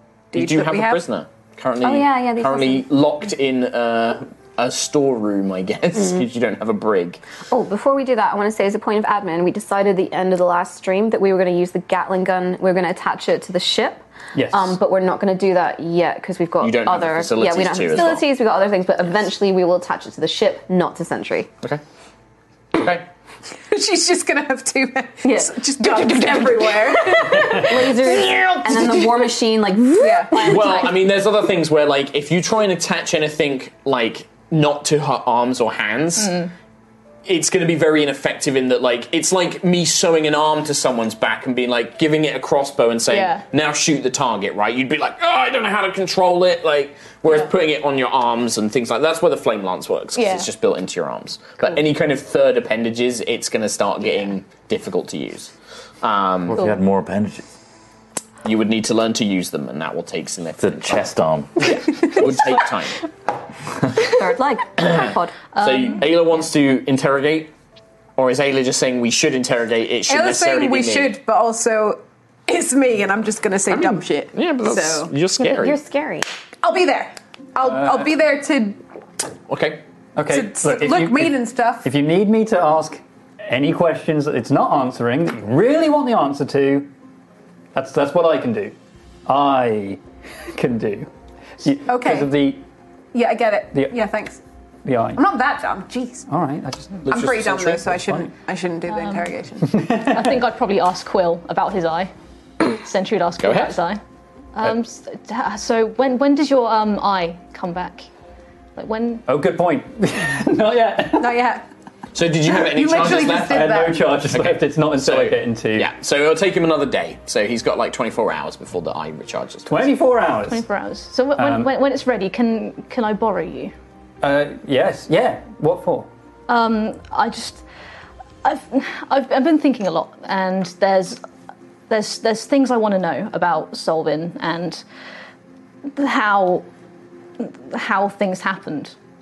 You dude do that have we a have. prisoner currently. Oh, yeah, yeah, these Currently locked in uh, a storeroom, I guess, Mm-hmm. because Mhm. you don't have a brig. Oh, before we do that, I want to say as a point of admin, we decided at the end of the last stream that we were going to use the Gatling gun. We are going to attach it to the ship. Yes. Um, but we're not going to do that yet because we've got You don't have the other facilities yeah we don't too have as well. facilities we've got other things but eventually we will attach it to the ship not to Sentry. Okay. Okay. She's just gonna have two. Yes. Just guns everywhere. Lasers and then the war machine like yeah. well, I mean, there's other things where, like, if you try and attach anything, like, not to her arms or hands, Mm. it's going to be very ineffective in that, like, it's like me sewing an arm to someone's back and being like, giving it a crossbow and saying, Yeah. now shoot the target, right? You'd be like, oh, I don't know how to control it, like, whereas putting it on your arms and things like that's where the flame lance works, 'cause Yeah. it's just built into your arms. But any kind of third appendages, it's going to start getting difficult to use. Um, What if you had more appendages? You would need to learn to use them, and that will take significant. It's a chest arm. It would take time. third leg tripod. so you- Um, Ayla wants to interrogate, or is Ayla just saying we should interrogate? It should Ayla's necessarily saying we be me. should, but also it's me, and I'm just gonna say dumb shit. Yeah, but that's- so you're scary. You're scary. I'll be there. I'll Uh, I'll be there to Okay. Okay. Look, if look you- mean if- and stuff. If you need me to ask any questions that it's not answering that you really want the answer to, that's that's what I can do. I can do. You- Okay. Because of the Yeah, I get it. The- yeah, thanks. the eye. I'm not that dumb. Jeez. All right. I just. I'm pretty dumb though, so I shouldn't. I shouldn't do the Um, interrogation. I think I'd probably ask Quill about his eye. Sentry would ask Go Quill about ahead. his eye. Um, s- uh, so when when does your um, eye come back? Like when? Oh, good point. not yet. Not yet. So did you have any You charges literally left? just did I had no that. charges left. It's not until so, I get into. Yeah. So it'll take him another day. So he's got like 24 hours before the eye recharges. 24 hours. Twenty four hours. So wh- when, Um, when when it's ready, can can I borrow you? Uh, yes. Yeah. What for? Um, I just, I've, I've, I've been thinking a lot, and there's, there's, there's things I want to know about Solvin and how, how things happened.